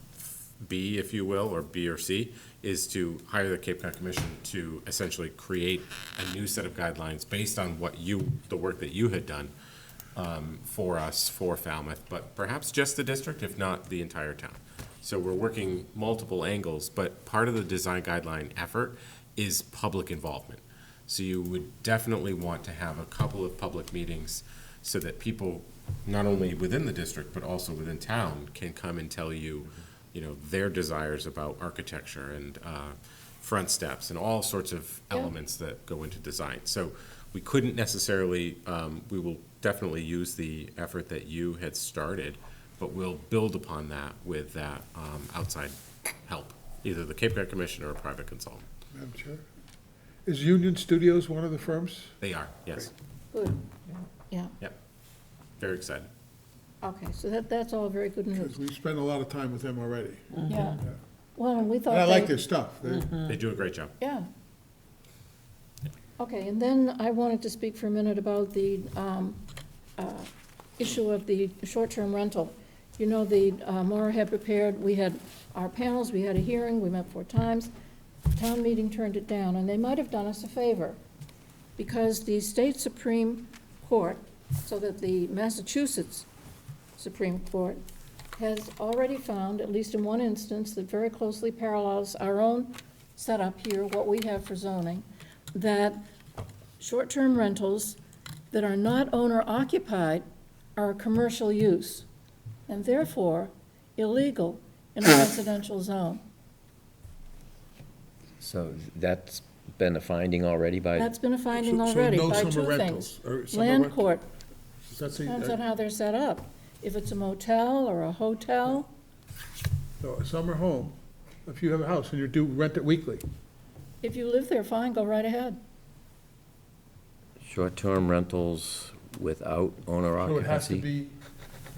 B, if you will, or B or C, is to hire the Cape Cod Commission to essentially create a new set of guidelines based on what you, the work that you had done um, for us, for Falmouth, but perhaps just the district, if not the entire town. So we're working multiple angles, but part of the design guideline effort is public involvement. So you would definitely want to have a couple of public meetings so that people, not only within the district, but also within town, can come and tell you, you know, their desires about architecture and uh, front steps and all sorts of elements that go into design. So we couldn't necessarily, um, we will definitely use the effort that you had started, but we'll build upon that with that um, outside help, either the Cape Cod Commission or a private consultant. Madam Chair? Is Union Studios one of the firms? They are, yes. Good, yeah, Yep. Very excited. okay, so that, that's all very good news, Because we spent a lot of time with them already. yeah. Well, and we thought And I like they- their stuff. They- Mm-hmm. Mm. They do a great job. Yeah. Okay, and then I wanted to speak for a minute about the um, uh, issue of the short-term rental. You know, the, uh, Maura had prepared, we had our panels, we had a hearing, we met four times. Town meeting turned it down, and they might have done us a favor, because the state Supreme Court, so that the Massachusetts Supreme Court has already found, at least in one instance, that very closely parallels our own setup here, what we have for zoning, that short-term rentals that are not owner-occupied are a commercial use, and therefore illegal in a residential zone. So that's been a finding already by, That's been a finding So- so already no by summer two rentals, things. or summer Land rent- court, Is that the- depends on how they're set up. If it's a motel or a hotel, no, a Summer home. If you have a house and you do rent it weekly, if you live there, fine, go right ahead. short-term rentals without owner so it has to occupancy? be.